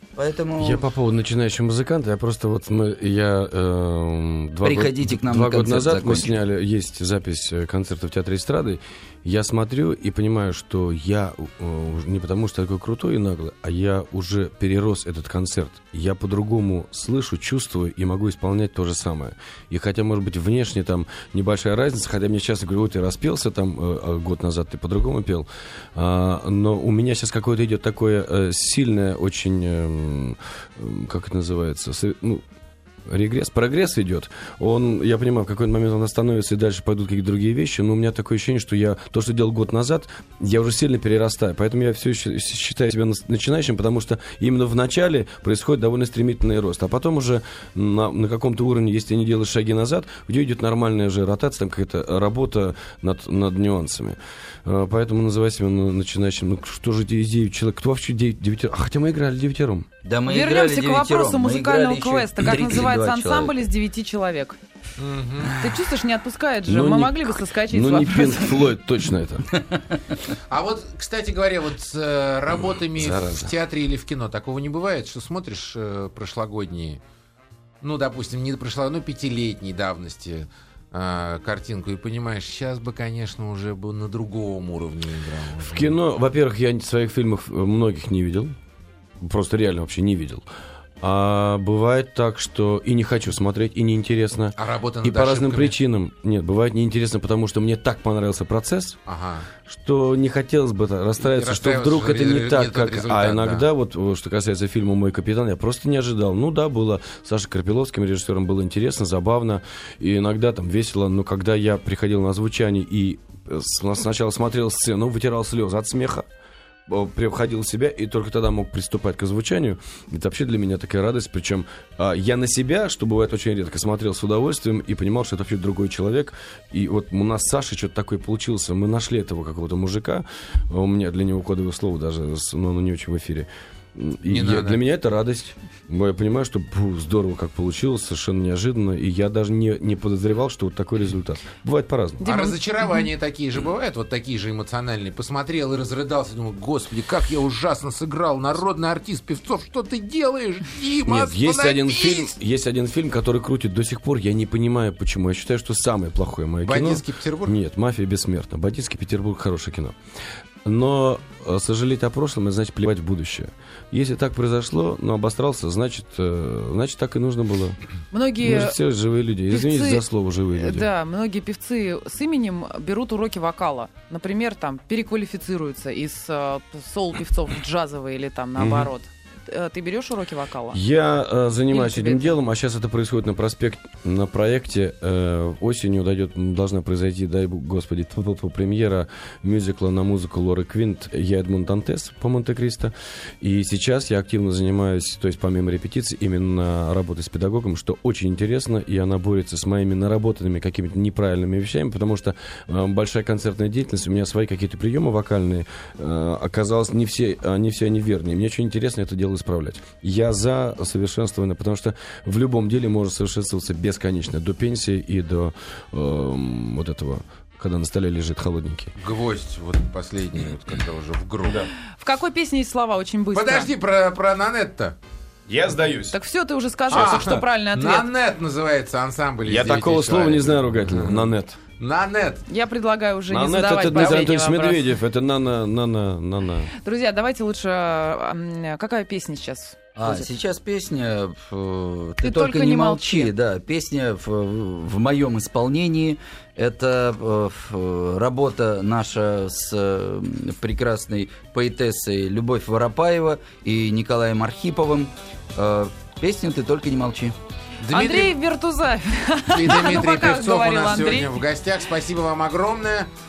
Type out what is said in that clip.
Поэтому... Я по поводу начинающего музыканта, я просто вот мы, я эм, два, год- Приходите к нам два на года концерт назад закончим. мы сняли, есть запись э, концерта в Театре эстрады, я смотрю и понимаю, что я э, уж не потому что такой крутой и наглый, а я уже перерос этот концерт. Я по-другому слышу, чувствую и могу исполнять то же самое. И хотя, может быть, внешне там небольшая разница, хотя мне сейчас говорю, «Ой, ты распелся там э, а год назад, ты по-другому пел, А, но у меня сейчас какое-то идет такое э, сильное очень, эм, м, как это называется, со- ну, Регресс, прогресс идет. Он, я понимаю, в какой-то момент он остановится и дальше пойдут какие-то другие вещи, но у меня такое ощущение, что я то, что делал год назад, я уже сильно перерастаю. Поэтому я все еще считаю себя нас- начинающим, потому что именно в начале происходит довольно стремительный рост. А потом уже на, на каком-то уровне, если не делаешь шаги назад, где идет нормальная же ротация, там какая-то работа над, над нюансами. Э, Поэтому называй себя ну, начинающим. Ну, что же эти девять человек? Кто вообще девять? девятером? А хотя мы играли девятером. Да мы Вернемся играли к вопросу девятером, мы музыкального играли еще квеста. Как 32 называется человека. ансамбль из девяти человек? Ты чувствуешь, не отпускает же. Ну, Мы не- могли бы соскочить с Ну, не вопроса. Пинк Флойд, точно это. А вот, кстати говоря, вот с э, работами Зараза. в театре или в кино такого не бывает, что смотришь э, прошлогодние, ну, допустим, не прошло, ну, пятилетней давности э, картинку и понимаешь, сейчас бы, конечно, уже бы на другом уровне играл. В кино, во-первых, я своих фильмов э, многих не видел. Просто реально вообще не видел. А бывает так, что и не хочу смотреть, и неинтересно. А работа над И по разным ошибками? причинам. Нет, бывает неинтересно, потому что мне так понравился процесс, Ага. что не хотелось бы та- расстраиваться, что вдруг это расстраиваться, не ре- не так, тот как... результат, А иногда, вот э, что касается фильма «Мой капитан», я просто не ожидал. Ну да, было Саша Карпиловским режиссером, было интересно, забавно, и иногда там весело, но когда я приходил на звучание и э, с- сначала смотрел сцену, вытирал слезы от смеха, э, приходил в себя и только тогда мог приступать к озвучанию. Это вообще для меня такая радость. Причем а, я на себя, что бывает очень редко, смотрел с удовольствием и понимал, что это вообще другой человек. И вот у нас с Сашей что-то такое получился. А Мы нашли этого какого-то мужика. У меня для него кодовое слово даже, с- но оно не ну, очень в эфире. И Не я- надо. для меня это радость. Ну, Я понимаю, что пфу, здорово, как получилось, совершенно неожиданно. И я даже не, не подозревал, что вот такой результат. Бывает по-разному. А разочарования такие же бывают, вот такие же эмоциональные. Посмотрел и разрыдался, думаю, господи, как я ужасно сыграл, народный артист, певцов, что ты делаешь, Дима, Нет, есть один, фильм, остановись!» есть один фильм, который крутит до сих пор. Я не понимаю, почему. Я считаю, что самое плохое мое кино... «Бандитский Петербург»? Нет, «Мафия бессмертна». «Бандитский Петербург» — хорошее кино. Но э, сожалеть о прошлом, это значит плевать в будущее. Если так произошло, но обосрался, значит, э, значит так и нужно было. Мы Многие же все живые люди. Извините певцы- за слово живые люди. Да, многие певцы с именем берут уроки вокала. Например, там переквалифицируются из э, сол-певцов в джазовые или там наоборот. Э, Ты берешь уроки вокала? Я э, занимаюсь Или тебе этим это- делом, а сейчас это происходит на проспект, на проекте. Э, осенью дойдет, должна произойти, дай бог, господи, тьфу-тьфу-тьфу, премьера мюзикла на музыку Лоры Квинт «Я Эдмунд Дантес» по Монте-Кристо. И сейчас я активно занимаюсь, то есть помимо репетиций, именно работой с педагогом, что очень интересно, и она борется с моими наработанными какими-то неправильными вещами, потому что э, большая концертная деятельность, у меня свои какие-то приемы вокальные, э, оказалось, не все, а, не все они верные. Мне очень интересно это дело исправлять. Я за совершенствование, потому что в любом деле можно совершенствоваться бесконечно, до пенсии и до эм, вот этого, когда на столе лежит холодненький. Гвоздь, вот последний, вот когда уже в грудь. В какой песне есть слова очень быстро? Подожди, про, про Нанетта. А, Я сдаюсь. Так все, ты уже сказал, только что правильный ответ. Нанет называется ансамбль. из Я девяти такого слова человек. не знаю ругательного. Нанет. Нанет. Я предлагаю уже не Нанет задавать это Дмитрий последний Анатольевич вопрос. Медведев. Это нано, нано, нано. Друзья, давайте лучше... э, м, Какая песня сейчас? А, будет? сейчас песня ф, э, «Ты, только, не молчи», да, песня в, моем исполнении. Это э, ф, э, работа наша с э, прекрасной поэтессой Любовь Воропаева и Николаем Архиповым. Э, Песня «Ты только не молчи». Андрей Вертузаев. И Ну, Дмитрий пока Певцов у говорил нас Андрей. сегодня в гостях. Спасибо вам огромное.